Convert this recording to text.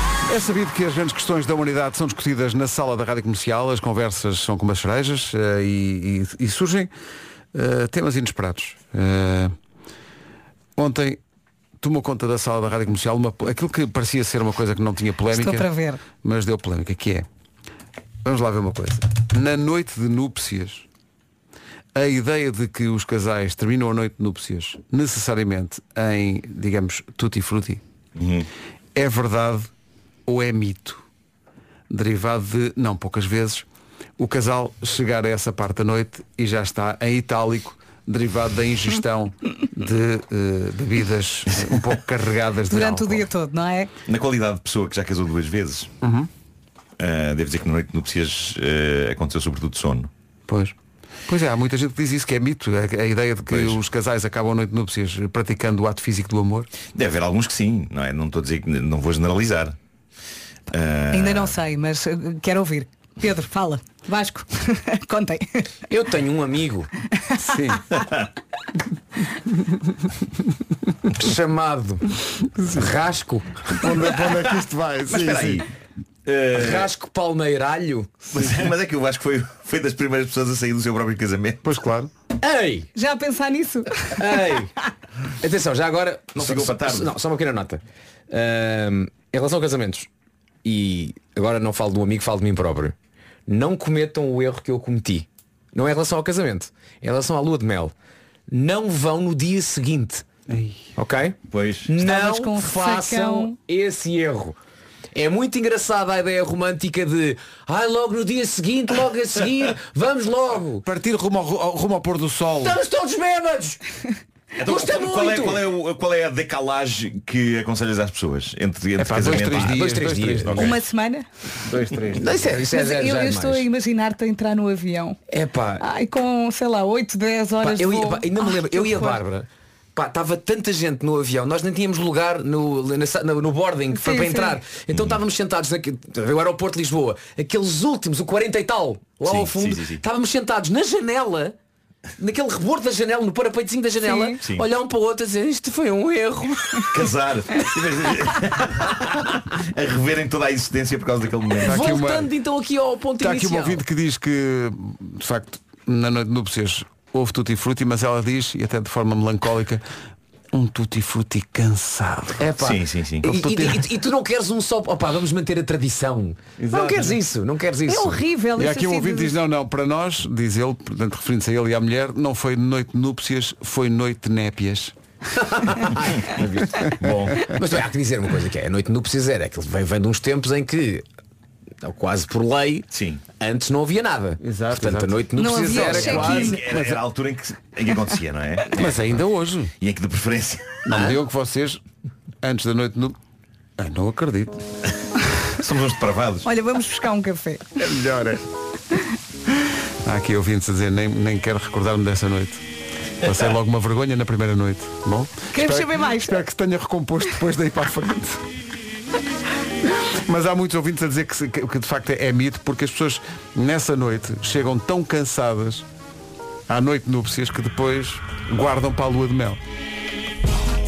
É sabido que as grandes questões da humanidade são discutidas na sala da rádio comercial, as conversas são como as cerejas eh, e, e- e surgem eh, temas inesperados. Eh, ontem tomou conta da sala da rádio comercial uma po- aquilo que parecia ser uma coisa que não tinha polémica, Estou para ver. mas deu polémica, que é, vamos lá ver uma coisa, na noite de núpcias, a ideia de que os casais terminam a noite de núpcias necessariamente em, digamos, tutti frutti, é verdade ou é mito? Derivado de, não poucas vezes, o casal chegar a essa parte da noite e já está em itálico, derivado da ingestão de eh, bebidas eh, um pouco carregadas de Durante o dia todo, não é? Na qualidade de pessoa que já casou duas vezes, ah, devo dizer que na noite de núpcias ah, aconteceu sobretudo sono. Pois. Pois é, há muita gente que diz isso, que é mito, a, a ideia de que os casais acabam a noite de núpcias praticando o ato físico do amor. Deve haver alguns que sim, não é? Não estou a dizer que não vou generalizar. Ah, Ainda não sei, mas eh, quero ouvir. Pedro, fala. Vasco, contem. Eu tenho um amigo. Sim. Chamado Rasco. Onde, onde é que isto vai? Mas espera aí. É. Rasco Palmeiralho. Mas, mas é que eu acho que foi, foi das primeiras pessoas a sair do seu próprio casamento. Pois claro. Ei! Já a pensar nisso? Ei! Atenção, já agora. Não ficou só- para tarde. Não, só uma pequena nota. Ahm, em relação a casamentos, e agora não falo de um amigo, falo de mim próprio. Não cometam o erro que eu cometi. Não é em relação ao casamento, é em relação à lua de mel. Não vão no dia seguinte. Ok? Pois. Estavas Não com um façam ressacão. esse erro. É muito engraçada a ideia romântica de ai logo no dia seguinte, logo a seguir, vamos logo. Partir rumo ao, ao- rumo ao pôr do sol. Estamos todos bêbados! Então, Custa qual, qual é, muito! qual, é o- qual é a decalagem que aconselhas às pessoas? Entre, entre pá, dois, é casamento três e- dias, É dois, três dias. ok. Uma semana? Dois, três. Não, isso é, isso é Mas eu, zero, já eu é estou a demais. imaginar-te a entrar no avião. É pá, Ai, com, sei lá, 8, 10 Pá, horas eu de ia, voo. pá, ainda me Ai, lembro, que eu e a horror. Bárbara, pá, estava tanta gente no avião, nós nem tínhamos lugar no, na sa- no, no boarding para, Sim, para sim. entrar. Então estávamos sentados naquele o aeroporto de Lisboa, aqueles últimos, o 40 e tal, lá Sim, ao fundo, sim, sim, sim. estávamos sentados na janela. Naquele rebordo da janela, no parapeitozinho da janela, Sim. Sim. olhar um para o outro e dizer isto foi um erro. Casar. a reverem toda a existência por causa daquele momento. aqui uma- Voltando então aqui ao ponto tá Está aqui um inicial. ouvinte que diz que, de facto, na noite de núpcias houve tutti frutti, mas ela diz, e até de forma melancólica, um tutti frutti cansado. É pá. Sim, sim, sim. E, e- e- e tu não queres um só. Opá, vamos manter a tradição. Não Exato. queres isso, não queres isso. É horrível E há isso aqui um assim ouvinte que de- diz, não, não, para nós, diz ele, portanto, referindo-se a ele e à mulher, não foi noite de núpcias, foi noite de népias. Bom, Mas bem, há que dizer uma coisa que é, a noite não precisa era, é que vem, vem de uns tempos em que ou quase por lei, Sim. antes não havia nada. Exato, Portanto, exato. a noite não, Não precisa havia era É check-in. quase. era, era a altura em que, em que acontecia, não é? Mas ainda hoje. E em que de preferência. Não me digam que vocês, antes da noite de núpcias. Ah, não acredito. Somos uns depravados. Olha, vamos buscar um café. É melhor, é. Há aqui ouvintes a dizer, nem, nem quero recordar-me dessa noite. Passei logo uma vergonha na primeira noite. Bom, Queremos espero- saber mais. Espero que se tenha recomposto depois daí para a frente. Mas há muitos ouvintes a dizer que, se- que- que de facto é mito, porque as pessoas nessa noite chegam tão cansadas à noite de núpcias que depois guardam para a lua de mel.